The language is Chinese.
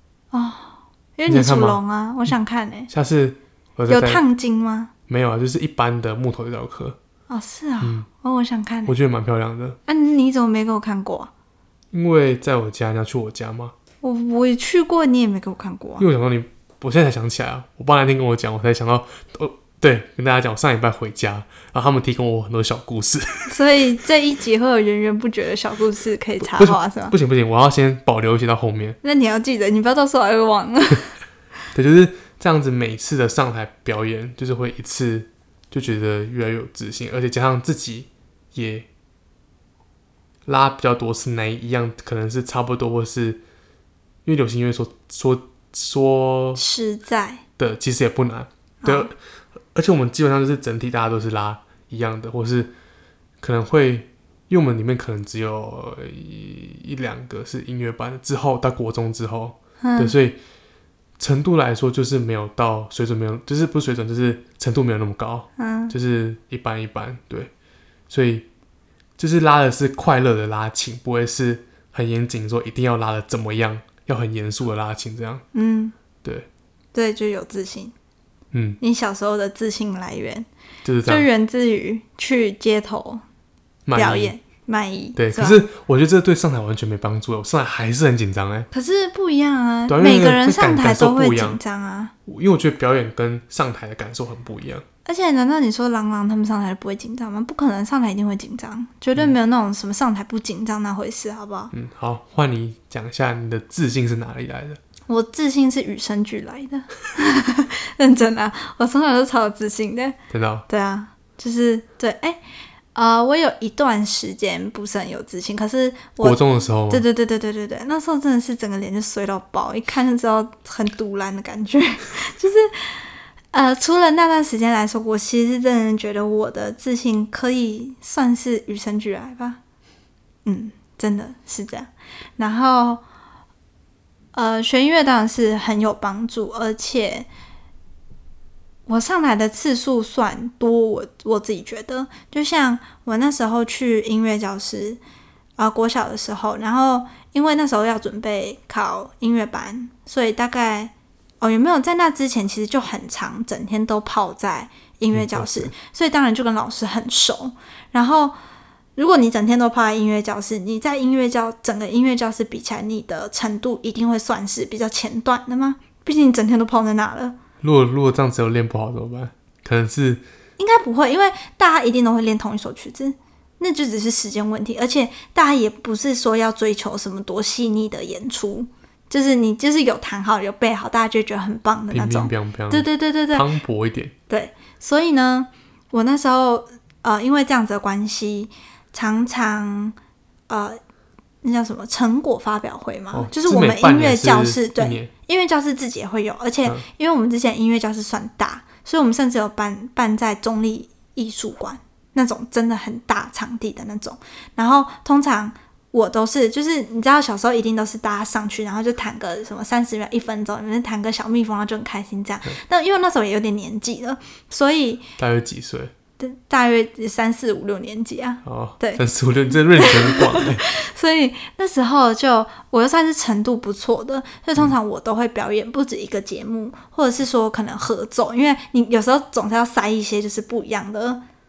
因为你你想属看吗龙啊，我想看诶、下次我再有带烫金吗？没有啊，就是一般的木头雕刻，哦，是啊、嗯哦，我想看、欸。我觉得蛮漂亮的。啊，你怎么没给我看过啊、因为在我家，你要去我家吗？我我也去过，你也没给我看过、啊 因。为我想到你，我现在才想起来啊，我爸那天跟我讲，我才想到，哦，对，跟大家讲，我上礼拜回家，然后他们提供我很多小故事。所以这一集会有源源不绝的小故事可以插不是话是 吗？不行不行，我要先保留一些到后面。那你要记得，你不要到时候还会忘了。对，就是这样子，每次的上台表演，就是会一次就觉得越来越有自信，而且加上自己也拉比较多次那一样，可能是差不多，或是因为流行音乐说说说实在，的其实也不难。对，哦而且我们基本上就是整体大家都是拉一样的，或是可能会，因为我们里面可能只有呃一一两个是音乐班，之后到国中之后，对，嗯所以程度来说就是没有到水准，没有就是不是水准，就是程度没有那么高，嗯就是一般一般，对，所以就是拉的是快乐的拉琴，不会是很严谨说一定要拉的怎么样，要很严肃的拉琴这样，嗯，对，对，就有自信。嗯，你小时候的自信来源就是这就样，源自于去街头满意表演卖艺，对，吧可是我觉得这对上台完全没帮助。我上台还是很紧张哎，可是不一样啊对啊，因为每个人上那个台感都感受会不一样紧张啊。因为我觉得表演跟上台的感受很不一样。而且，难道你说郎朗他们上台不会紧张吗？不可能，上台一定会紧张，绝对没有那种什么上台不紧张那回事，好不好？嗯，好，换你讲一下你的自信是哪里来的？我自信是与生俱来的， 认真啊，我从小就超有自信的。真的哦、对啊，就是对，哎、呃，我有一段时间不是很有自信，可是我国中的时候吗对对对对对对对，那时候真的是整个脸就衰到爆，一看就知道很堵烂的感觉。 就是呃，除了那段时间来说，我其实是真的觉得我的自信可以算是与生俱来吧。嗯，真的是这样。然后呃，学音乐当然是很有帮助，而且。我上台的次数算多，我我自己觉得，就像我那时候去音乐教室，啊，国小的时候，然后因为那时候要准备考音乐班，所以大概哦有没有在那之前其实就很长，整天都泡在音乐教室，嗯所以当然就跟老师很熟。然后如果你整天都泡在音乐教室，你在音乐教整个音乐教室比起来，你的程度一定会算是比较前段的吗？毕竟你整天都泡在那了。如果如果这样子有练不好怎么办？可能是应该不会，因为大家一定都会练同一首曲子，那就只是时间问题。而且大家也不是说要追求什么多细腻的演出，就是你就是有弹好有背好，大家就觉得很棒的乒那乒种。乓乓，对对对对对，磅礴一点。所以呢，我那时候呃，因为这样子的关系，常常呃，那叫什么成果发表会嘛，啊哦，就是我们每半音年乐是教室对一年音乐教室自己也会有，而且嗯因为我们之前音乐教室算大，所以我们甚至有办办在中立艺术馆那种真的很大场地的那种。然后通常我都是，就是你知道小时候一定都是大家上去，然后就弹个什么三十秒、一分钟，你们弹个小蜜蜂，然后就很开心这样。但因为那时候也有点年纪了，所以大约几岁？大约三四五六年级啊，哦，对三十五六，你这认真逛、 欸，所以那时候就我又算是程度不错的，所以嗯通常我都会表演不止一个节目，或者是说可能合奏，因为你有时候总是要塞一些就是不一样的